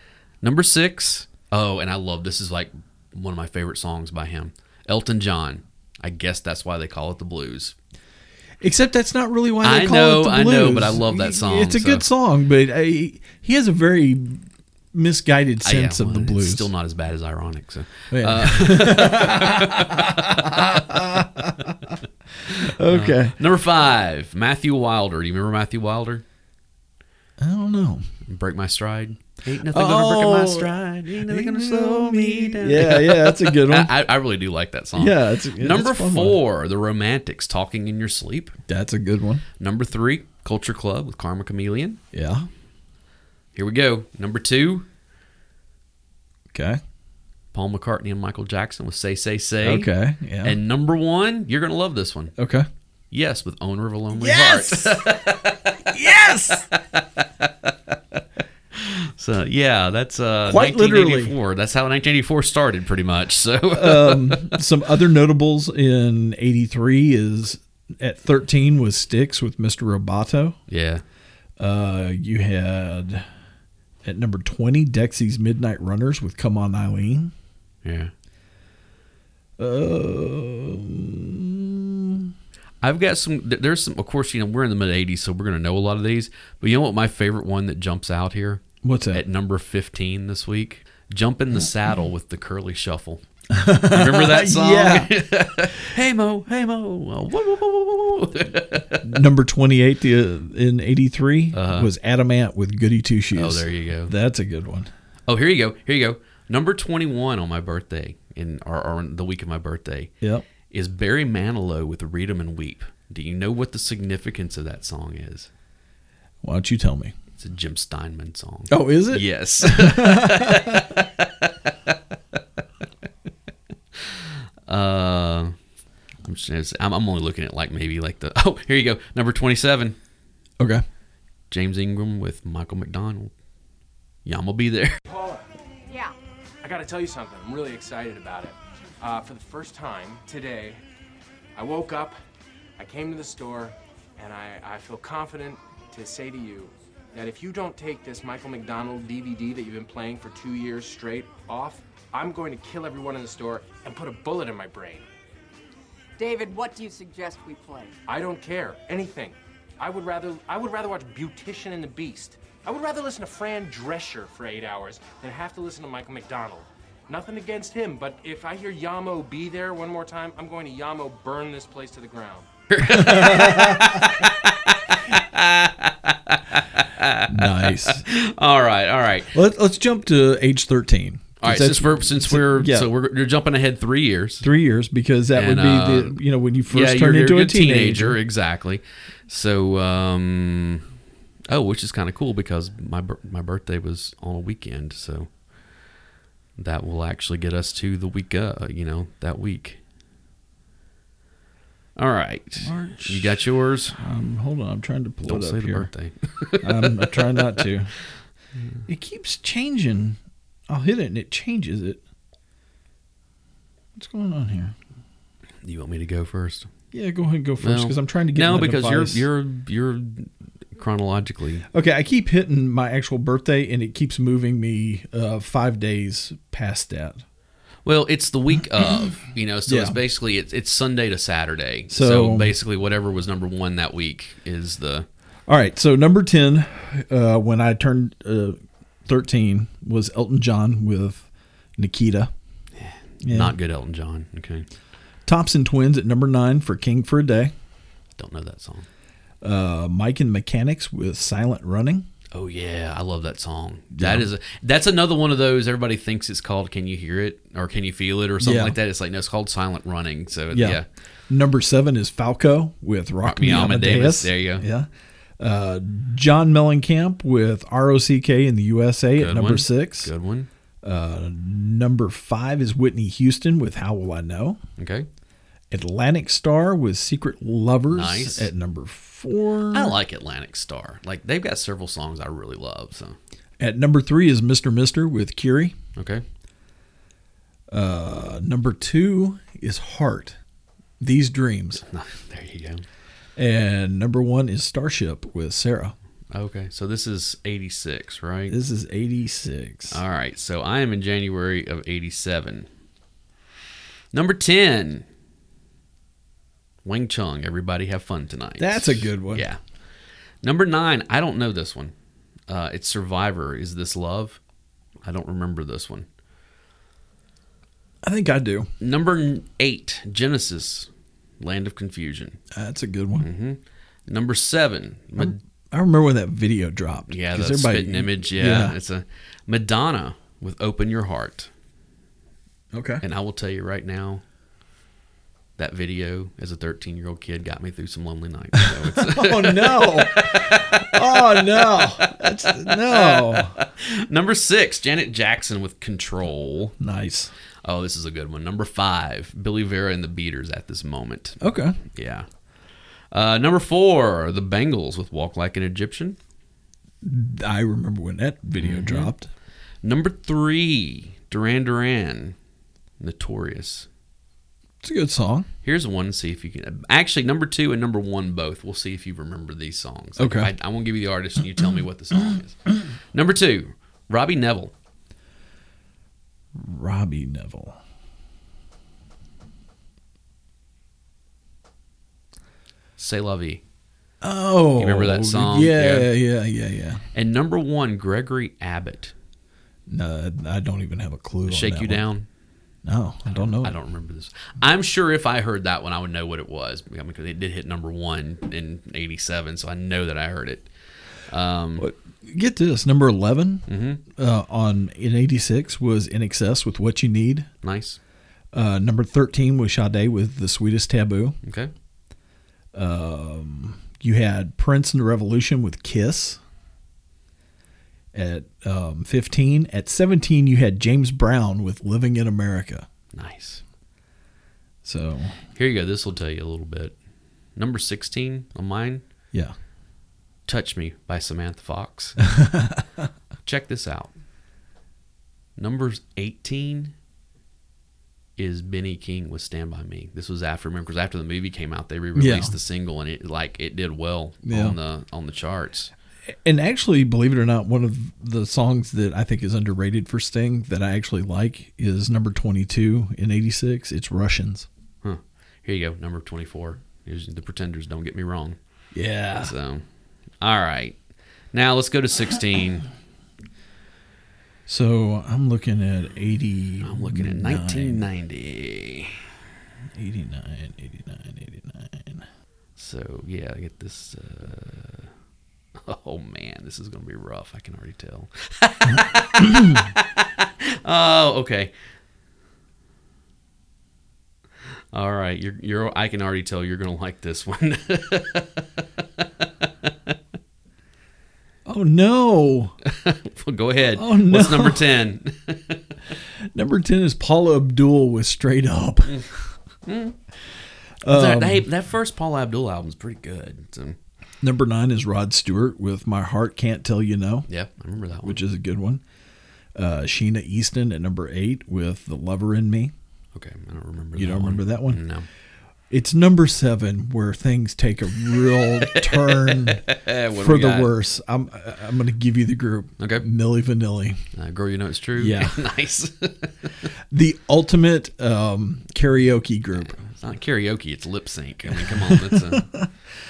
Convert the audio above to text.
number six, oh, and I love this is like one of my favorite songs by him, Elton John. I guess that's why they call it the blues. Except that's not really why they I call know, it the I know, blues. but I love that song, It's uh, a so- good song, but I, he has a very misguided Ah, Yeah, sense of well, the it's blues. Still not as bad as ironic. So. Yeah. Uh. okay. Number five, Matthew Wilder. Do you remember Matthew Wilder? Uh. I don't know. Break my stride. Ain't nothing gonna break my Oh. stride. Ain't nothing gonna slow me down. Yeah, yeah, that's a good one. I, I really do like that song. Yeah, it's- yeah, number it's a fun one. four, The Romantics, Talking in Your Sleep. That's a good one. Number three, Culture Club with Karma Chameleon. Yeah. Here we go. Number two, Okay. Paul McCartney and Michael Jackson with Say Say Say. Okay. Yeah. And number one, you're gonna love this one. okay. Yes, with Owner of a Lonely Heart. yes. So yeah, that's uh, Quite literally. 1984. That's how 1984 started, pretty much. So um, some other notables in '83 is at 13 was Sticks with Mr. Roboto. yeah, Uh, you had at number 20 Dexy's Midnight Runners with Come On Eileen. yeah. Um, I've got some. th- There's some. Of course, you know we're in the mid 80s, so we're gonna know a lot of these. But you know what? My favorite one that jumps out here what's that? at number 15 this week. Jump in the saddle with the curly shuffle. You Remember that song? Yeah. hey Mo, hey Mo. Oh, Whoa, whoa, whoa, whoa, whoa. number 28 the, uh, in 83 was Adam Ant with Goody Two Shoes. Uh-huh. Oh, there you go. That's a good one. Oh, here you go. Here you go. Number 21 on my birthday, in or, or on the week of my birthday. Yep. is Barry Manilow with Read 'em and Weep. Do you know what the significance of that song is? Why don't you tell me? It's a Jim Steinman song. Oh, is it? Yes. uh, I'm, just, I'm, I'm only looking at like maybe like the. Oh, here you go. Number 27, Okay. James Ingram with Michael McDonald. Yeah, I'm going to be there. Paula, Yeah. I gotta tell you something. I'm really excited about it. Uh, for the first time today, I woke up, I came to the store, and I, I feel confident to say to you that if you don't take this Michael McDonald DVD that you've been playing for two years straight off, I'm going to kill everyone in the store and put a bullet in my brain. David, what do you suggest we play? I don't care. Anything. I would rather I would rather watch Beautician and the Beast. I would rather listen to Fran Drescher for eight hours than have to listen to Michael McDonald. Nothing against him, but if I hear Yamo be there one more time, I'm going to Yamo burn this place to the ground. Nice. All right, all right. Let, let's jump to age 13. All right, That's since we're, since we're, yeah. so we're, you're jumping ahead three years. three years because that And, would be uh, the, you know, when you first you're- turn into you're a teenager. exactly. So, um, oh, which is kind of cool because my bir- my birthday was on a weekend, so that will actually get us to the week, uh, you know, that week. All right, March. you got yours. Um, hold on. I'm trying to pull Don't it say the up here. birthday. I'm, I'm trying not to. It keeps changing. I'll hit it and it changes it. What's going on here? You want me to go first? Yeah, go ahead and go first because I'm trying to get no my because device. you're you're you're chronologically. Okay, I keep hitting my actual birthday and it keeps moving me uh, five days past that. Well, it's the week of, you know, so it's Yeah. basically it's it's Sunday to Saturday. So, So- basically, whatever was number one that week is the All right, so number 10, uh, when I turned uh, 13, was Elton John with Nikita. Yeah. not good Elton John. Okay, Thompson Twins at number nine for King for a Day. don't know that song. Uh, Mike and Mechanics with Silent Running. Oh yeah, I love that song. That is a, that's another one of those everybody thinks it's called "Can You Hear It" or "Can You Feel It" or something Yeah. like that. It's like no, it's called "Silent Running." So Yeah. yeah, Number seven is Falco with Rock, Me Amadeus. There you go. Yeah. Uh, John Mellencamp with ROCK in the USA at Good number one. six. good one. Uh, number five is Whitney Houston with How Will I Know? Okay, Atlantic Star with Secret Lovers Nice. at number four. I like Atlantic Star. Like they've got several songs I really love. So At number three is Mr. Mister with Curie. okay, Uh, number two is Heart, These Dreams. there you go. And number one is Starship with Sarah. Okay, so this is '86, right? This is 86. All right, so I am in January of 87. Number 10, Wing Chun, Everybody Have Fun Tonight. That's a good one. Yeah. Number 9, I don't know this one. Uh, it's Survivor, Is This Love? I don't remember this one. I think I do. Number n- eight, Genesis, Land of Confusion. Uh, That's a good one. Mm-hmm. Number seven, Ma- I remember when that video dropped. yeah, Oh, 'cause the everybody- spitting image. Yeah, it's a Madonna with "Open Your Heart," Okay. and I will tell you right now, that video as a 13 year old kid got me through some lonely nights. So it's, oh no. Oh no. That's no. Number six, Janet Jackson with Control. Nice. Oh, this is a good one. Number five, Billy Vera and the Beaters at this moment. Okay. Yeah. Uh, number four, the Bengals with Walk Like an Egyptian. I remember when that video Mm-hmm. dropped. Number three, Duran Duran, Notorious. It's a good song. Here's one. See if you can. Actually, number two and number one both. We'll see if you remember these songs. Like, Okay. I, I won't give you the artist, and you tell me what the song is. Number two, Robbie Neville. Robbie Neville. Say La Vie. Oh. remember that song? Yeah, Yeah. yeah, yeah, yeah. And number one, Gregory Abbott. No, I don't even have a clue. on Oh. Shake that You one. Down. No, I don't know. I don't remember this. I'm sure if I heard that one, I would know what it was. I mean, 'cause it did hit number one in '87, so I know that I heard it. Um, But get this number 11 mm-hmm. uh, on in 86 was in excess with what you need Nice. uh, number 13 was Sade with the sweetest taboo Um, Okay. you had prince and the revolution with kiss at um, 15 at 17 you had james brown with living in america Nice. so Here you go. This will tell you a little bit. Number 16 on mine, yeah Touch Me by Samantha Fox. Check this out. Number 18 is Benny King with Stand By Me. This was after remember 'cause after the movie came out, they re-released Yeah. the single and it like it did well Yeah. on the on the charts. and actually believe it or not one of the songs that i think is underrated for sting that i actually like is number 22 in 86 it's russians Huh. Here you go, number 24. Here's the Pretenders, don't get me wrong. yeah So, all right. Now let's go to 16. So I'm looking at 80. I'm looking at 1990. 89, 89, 89. So, yeah, I get this. Uh... Oh, man, this is going to be rough. I can already tell. oh, okay. All right, you're you're I can already tell you're going to like this one. Oh, no. well, go ahead. Oh, no. What's number 10? Number 10 is Paula Abdul with Straight Up. Um, that, hey, that first Paul Abdul album's pretty good. So, Number 9 is Rod Stewart with My Heart Can't Tell You No, yeah, I remember that one. which is a good one. Uh, Sheena Easton at number 8 with The Lover in Me. okay, I don't remember. You that don't one. remember that one? No. It's number 7 where things take a real turn Eh, what do for we the got? worse. I'm I'm going to give you the group. Okay. Milli Vanilli. Uh, girl, you know it's true. Yeah. nice. the ultimate um, karaoke group. It's not karaoke; it's lip sync. I mean, come on. That's